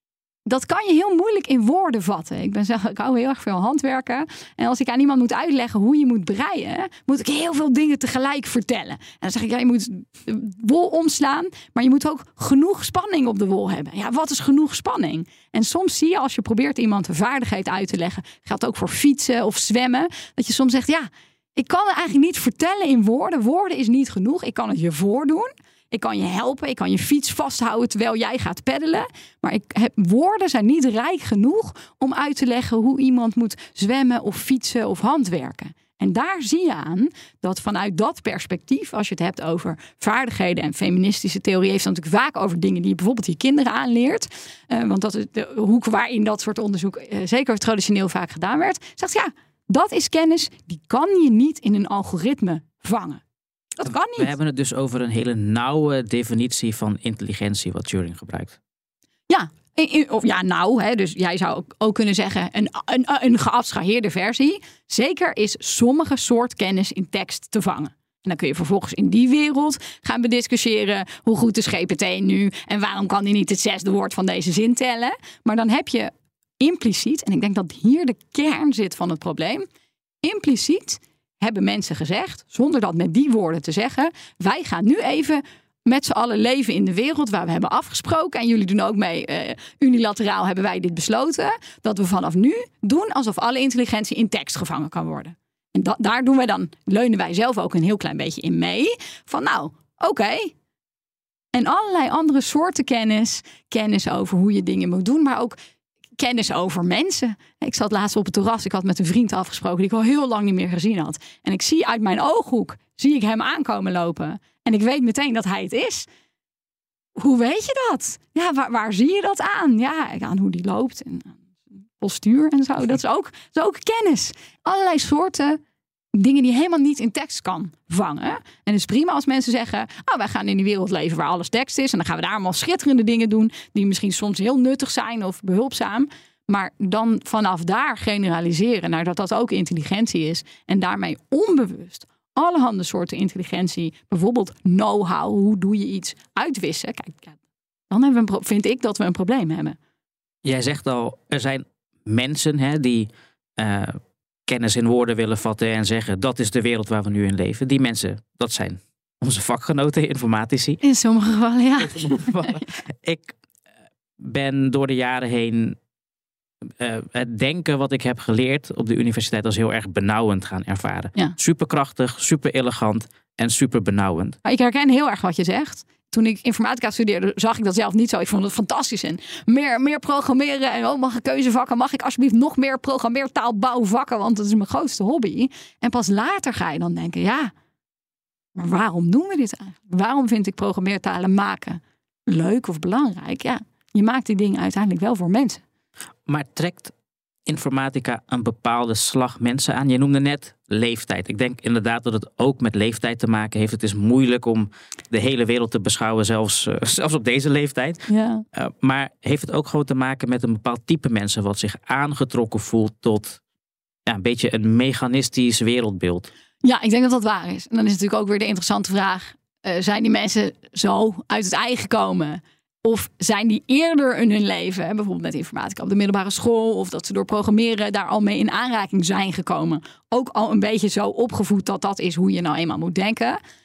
Dat kan je heel moeilijk in woorden vatten. Ik, ben zelf, ik hou heel erg veel handwerken. En als ik aan iemand moet uitleggen hoe je moet breien, moet ik heel veel dingen tegelijk vertellen. En dan zeg ik, ja, je moet wol omslaan, maar je moet ook genoeg spanning op de wol hebben. Ja, wat is genoeg spanning? En soms zie je als je probeert iemand een vaardigheid uit te leggen, geldt ook voor fietsen of zwemmen, dat je soms zegt, ja, ik kan het eigenlijk niet vertellen in woorden. Woorden is niet genoeg. Ik kan het je voordoen. Ik kan je helpen. Ik kan je fiets vasthouden terwijl jij gaat peddelen. Maar ik woorden zijn niet rijk genoeg om uit te leggen hoe iemand moet zwemmen of fietsen of handwerken. En daar zie je aan dat vanuit dat perspectief, als je het hebt over vaardigheden en feministische theorie, heeft het natuurlijk vaak over dingen die je bijvoorbeeld je kinderen aanleert. Uh, want dat is de hoek waarin dat soort onderzoek uh, zeker traditioneel vaak gedaan werd. Zegt ja, dat is kennis, die kan je niet in een algoritme vangen. Dat kan niet. We hebben het dus over een hele nauwe definitie van intelligentie wat Turing gebruikt. Ja, of ja, nou, hè, dus jij zou ook kunnen zeggen een, een, een geabstraheerde versie. Zeker is sommige soort kennis in tekst te vangen. En dan kun je vervolgens in die wereld gaan bediscussiëren hoe goed is GPT nu en waarom kan hij niet het zesde woord van deze zin tellen. Maar dan heb je impliciet, en ik denk dat hier de kern zit van het probleem, impliciet hebben mensen gezegd, zonder dat met die woorden te zeggen, wij gaan nu even met z'n allen leven in de wereld waar we hebben afgesproken. En jullie doen ook mee. Uh, unilateraal hebben wij dit besloten. Dat we vanaf nu doen alsof alle intelligentie in tekst gevangen kan worden. En daar doen wij dan, leunen wij zelf ook een heel klein beetje in mee. Van nou, oké. En allerlei andere soorten kennis. Kennis over hoe je dingen moet doen. Maar ook kennis over mensen. Ik zat laatst op het terras. Ik had met een vriend afgesproken die ik al heel lang niet meer gezien had. En ik zie uit mijn ooghoek, zie ik hem aankomen lopen. En ik weet meteen dat hij het is. Hoe weet je dat? Ja, waar, zie je dat aan? Ja, aan hoe die loopt en postuur en zo. Dat is ook, dat is ook kennis. Allerlei soorten dingen die helemaal niet in tekst kan vangen. En het is prima als mensen zeggen: Oh, wij gaan in die wereld leven waar alles tekst is. En dan gaan we daar allemaal schitterende dingen doen. Die misschien soms heel nuttig zijn of behulpzaam. Maar dan vanaf daar generaliseren naar dat dat ook intelligentie is. En daarmee onbewust allerhande soorten intelligentie, bijvoorbeeld know-how, hoe doe je iets, uitwissen. Kijk, dan hebben we vind ik dat we een probleem hebben. Jij zegt al, er zijn mensen hè, die uh, kennis in woorden willen vatten en zeggen dat is de wereld waar we nu in leven. Die mensen, dat zijn onze vakgenoten, informatici. In sommige gevallen, ja. Ik eh, ben door de jaren heen uh, het denken wat ik heb geleerd op de universiteit als heel erg benauwend gaan ervaren. Ja. Superkrachtig, super elegant en super benauwend. ik herken heel erg wat je zegt. Toen ik informatica studeerde, zag ik dat zelf niet zo. Ik vond het fantastisch. En meer, meer programmeren en oh, mag ik keuzevakken? Mag ik alsjeblieft nog meer programmeertaalbouwvakken? Want dat is mijn grootste hobby. En pas later ga je dan denken, ja, maar waarom doen we dit eigenlijk? Waarom vind ik programmeertalen maken leuk of belangrijk? Ja, je maakt die dingen uiteindelijk wel voor mensen. Maar trekt informatica een bepaalde slag mensen aan? Je noemde net leeftijd. Ik denk inderdaad dat het ook met leeftijd te maken heeft. Het is moeilijk om de hele wereld te beschouwen, zelfs, uh, zelfs op deze leeftijd. Ja. Uh, maar heeft het ook gewoon te maken met een bepaald type mensen wat zich aangetrokken voelt tot ja, een beetje een mechanistisch wereldbeeld? Ja, ik denk dat dat waar is. En dan is natuurlijk ook weer de interessante vraag: uh, zijn die mensen zo uit het eigen gekomen? Of zijn die eerder in hun leven, bijvoorbeeld met informatica op de middelbare school, of dat ze door programmeren daar al mee in aanraking zijn gekomen. Ook al een beetje zo opgevoed dat dat is hoe je nou eenmaal moet denken.